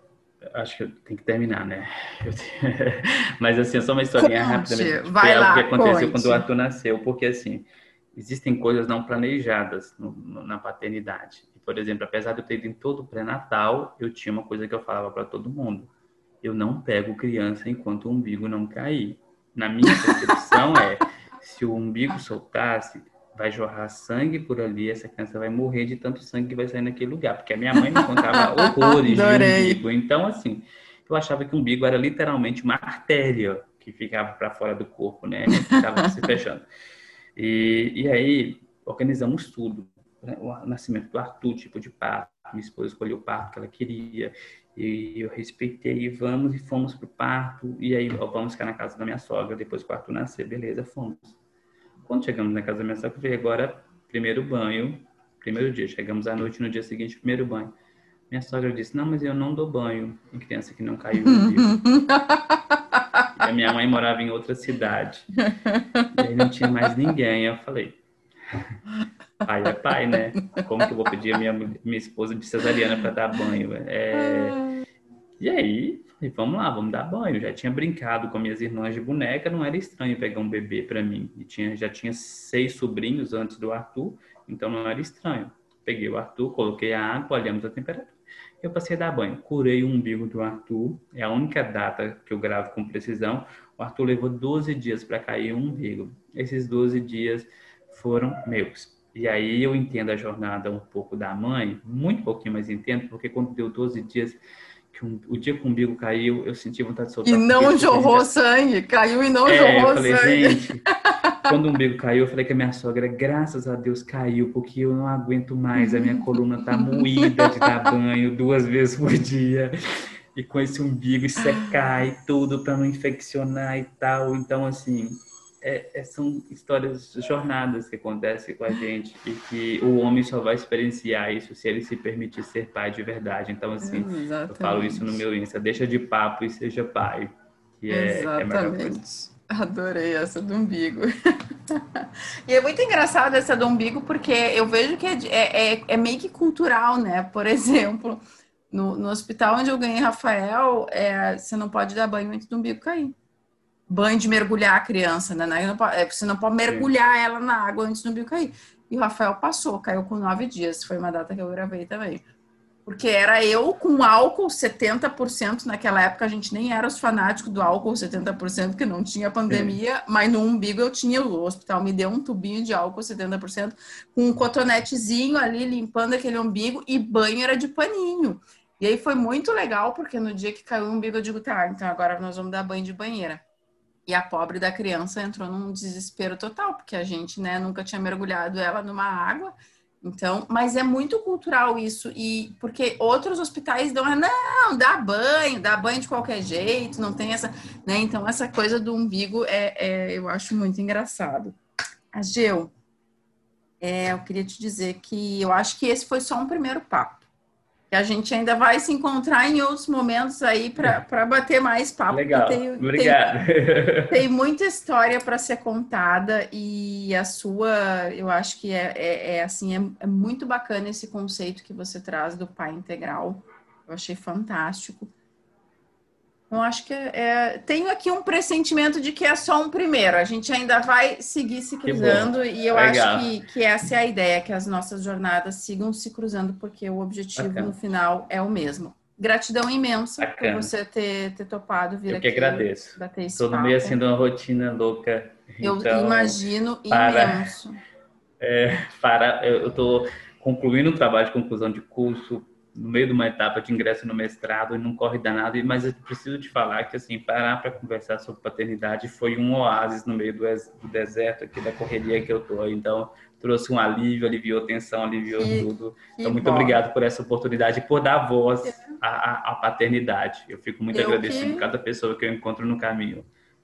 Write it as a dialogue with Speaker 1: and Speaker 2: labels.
Speaker 1: Acho que eu tenho que terminar, né? Mas assim, é só uma historinha rápida.
Speaker 2: Vai lá,
Speaker 1: o que aconteceu
Speaker 2: conte.
Speaker 1: quando o Arthur nasceu, porque assim, existem coisas não planejadas no, no, na paternidade. Por exemplo, apesar de eu ter ido em todo pré-natal, eu tinha uma coisa que eu falava para todo mundo. Eu não pego criança enquanto o umbigo não cair na minha percepção, é se o umbigo soltasse, vai jorrar sangue por ali, essa criança vai morrer de tanto sangue que vai sair naquele lugar. Porque a minha mãe me contava horrores de umbigo. Então, assim, eu achava que o umbigo era literalmente uma artéria que ficava para fora do corpo, né? Ficava se fechando. E, e aí, organizamos tudo. Né? O nascimento do Arthur, tipo de parto. Minha esposa escolheu o parto que ela queria. E eu respeitei, vamos e fomos pro parto. E aí, ó, vamos ficar na casa da minha sogra depois que o Arthur nascer. Beleza, fomos. Quando chegamos na casa da minha sogra, eu falei, agora, primeiro banho, primeiro dia. Chegamos à noite, no dia seguinte, primeiro banho. Minha sogra disse, não, mas eu não dou banho em criança que não caiu no rio. e a minha mãe morava em outra cidade. E aí não tinha mais ninguém. Eu falei, pai é pai, né? Como que eu vou pedir a minha, minha esposa de cesariana para dar banho? É... E aí, vamos lá, vamos dar banho. Já tinha brincado com minhas irmãs de boneca, não era estranho pegar um bebê para mim. E tinha, já tinha seis sobrinhos antes do Arthur, então não era estranho. Peguei o Arthur, coloquei a água, olhamos a temperatura. Eu passei a dar banho. Curei o umbigo do Arthur, é a única data que eu gravo com precisão. O Arthur levou 12 dias para cair o umbigo. Esses 12 dias foram meus. E aí eu entendo a jornada um pouco da mãe, muito pouquinho, mas entendo, porque quando deu 12 dias, que um, o dia que o umbigo caiu, eu senti vontade de soltar.
Speaker 2: E não jorrou sangue, caiu e não é, jorrou
Speaker 1: eu falei,
Speaker 2: sangue.
Speaker 1: Gente, quando o umbigo caiu, eu falei que a minha sogra, graças a Deus, caiu, porque eu não aguento mais, a minha coluna tá moída de dar banho duas vezes por dia. E com esse umbigo secar e tudo para não infeccionar e tal. Então, assim, é, é, são histórias, jornadas que acontecem com a gente e que o homem só vai experienciar isso se ele se permitir ser pai de verdade. Então, assim, eu falo isso no meu Insta, deixa de papo e seja pai, que é,
Speaker 2: Exatamente. É Adorei essa do umbigo. e é muito engraçado essa do umbigo, porque eu vejo que é, é, é, é meio que cultural, né? Por exemplo, no, no hospital onde eu ganhei Rafael, é, você não pode dar banho antes do umbigo cair banho de mergulhar a criança, né? Não é, você não pode mergulhar Sim. ela na água antes do bico cair. E o Rafael passou, caiu com nove dias. Foi uma data que eu gravei também. Porque era eu com álcool 70%. Naquela época a gente nem era os fanáticos do álcool 70%, que não tinha pandemia, Sim. mas no umbigo eu tinha. O hospital me deu um tubinho de álcool 70%, com um cotonetezinho ali limpando aquele umbigo e banho era de paninho. E aí foi muito legal, porque no dia que caiu o umbigo eu digo, tá, então agora nós vamos dar banho de banheira. E a pobre da criança entrou num desespero total, porque a gente, né, nunca tinha mergulhado ela numa água. Então, mas é muito cultural isso, e porque outros hospitais dão, não, dá banho, dá banho de qualquer jeito, não tem essa, né? Então, essa coisa do umbigo é, é eu acho muito engraçado. Ageu, é, eu queria te dizer que eu acho que esse foi só um primeiro papo que a gente ainda vai se encontrar em outros momentos aí para bater mais papo.
Speaker 1: Legal, tem, obrigado.
Speaker 2: Tem, tem muita história para ser contada e a sua, eu acho que é, é, é assim, é, é, muito bacana esse conceito que você traz do pai integral. Eu achei fantástico. Eu acho que é, é, tenho aqui um pressentimento de que é só um primeiro. A gente ainda vai seguir se cruzando e eu Legal. acho que, que essa é a ideia, que as nossas jornadas sigam se cruzando, porque o objetivo Bacana. no final é o mesmo. Gratidão imensa Bacana. por você ter, ter topado vir
Speaker 1: eu
Speaker 2: aqui.
Speaker 1: Eu que agradeço. Estou no meio assim de uma rotina louca.
Speaker 2: Eu então, imagino para, imenso.
Speaker 1: É, para, eu estou concluindo o trabalho de conclusão de curso, no meio de uma etapa de ingresso no mestrado e não corre danado, mas eu preciso te falar que, assim, parar para conversar sobre paternidade foi um oásis no meio do, do, deserto aqui, da correria que eu tô. Então, trouxe um alívio, aliviou tensão, aliviou que, tudo. Então, muito bom. obrigado por essa oportunidade, por dar voz à, à paternidade. Eu fico muito eu agradecido que... por cada pessoa que eu encontro no caminho.